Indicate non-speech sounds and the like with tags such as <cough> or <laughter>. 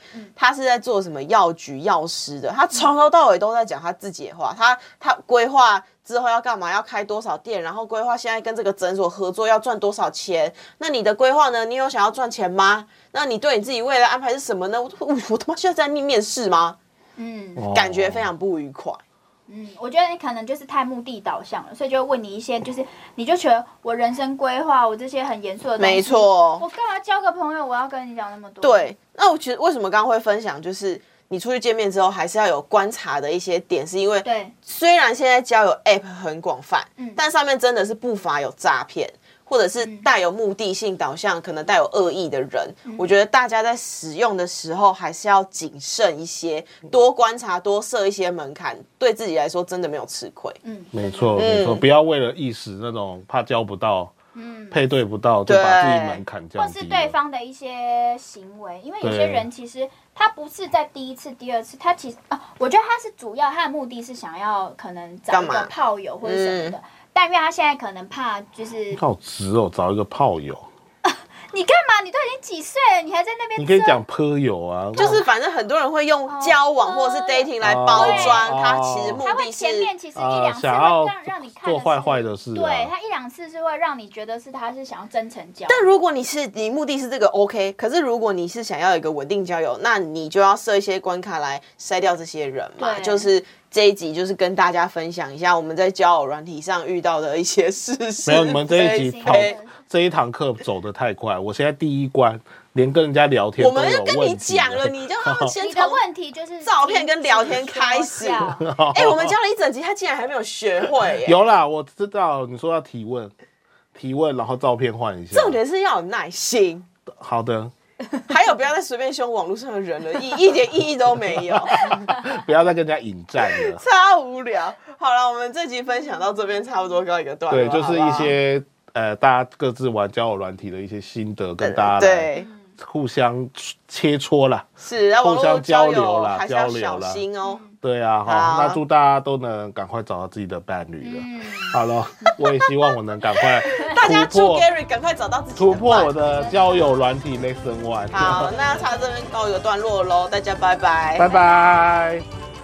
嗯他是在做什么药局药师的，他从头到尾都在讲他自己的话，他他规划之后要干嘛，要开多少店，然后规划现在跟这个诊所合作要赚多少钱。那你的规划呢？你有想要赚钱吗？那你对你自己未来安排是什么呢？我我我他妈现在在面试吗？嗯哦感觉非常不愉快。嗯，我觉得你可能就是太目的导向了，所以就会问你一些，就是你就觉得我人生规划，我这些很严肃的东西，没，错，我干嘛交个朋友，我要跟你讲那么多？，对，那我觉得为什么刚刚会分享，就是你出去见面之后，还是要有观察的一些点，是因为对，虽然现在交友 App 很广泛，嗯但上面真的是不乏有诈骗。或者是带有目的性导向，可能带有恶意的人，嗯我觉得大家在使用的时候还是要谨慎一些，嗯多观察，多设一些门槛，对自己来说真的没有吃亏。嗯，没错，没错，不要为了一时那种怕交不到、嗯，配对不到，就把自己门槛降或低。是对，方的一些行为，因为有些对人其实他不是在第一次、第二次，他其实啊，我觉得他是主要他的目的是想要可能找一干个嘛嗯炮友或者什么的，但因为他现在可能怕就是好直哦，找一个炮友，你干嘛？你都已经几岁了，你还在那边？你可以讲炮友啊，就是反正很多人会哦用交往或者是 dating 来包装，哦他其实目他的会是前面其实一啊两次会想要让让你看做得坏是坏的事啊对他一两次是会让你觉得是他是想要真诚交，但如果你是你目的是这个 OK，可是如果你是想要有一个稳定交友，那你就要设一些关卡来筛掉这些人嘛。对就是这一集就是跟大家分享一下我们在交友软体上遇到的一些事实。没有，你们这一非集跑非这一堂课走得太快，我现在第一关连跟人家聊天我都们有就跟你问题讲了，你就他们先你从哎的问题就是照片跟聊天开始停 <laughs> 止说教哎、我们教了一整集，他竟然还没有学会耶。 <laughs> 有啦，我知道你说要提问，提问，然后照片换一下。重点是要有耐心，好的，还有不要再随便凶网络上的人了，一一点意义都没 <laughs> 有。。不要再跟人家引战了超无聊。好了，我们这集分享到这边差不多告一个段落。对，就是好一不好些呃，大家各自玩交友软体的一些心得，跟大家来嗯对互相切磋啦。是，那网互络相交友交流啦还是要交流小啦心哦。对啊，好好，那祝大家都能赶快找到自己的伴侣了。嗯，好了，我也希望我能赶快 <laughs> 大家突祝破 Gary 赶快找到自己突破伴我的交友软体 Next N One。好，那差这边告一个段落喽，大家拜拜。 <laughs> 拜拜。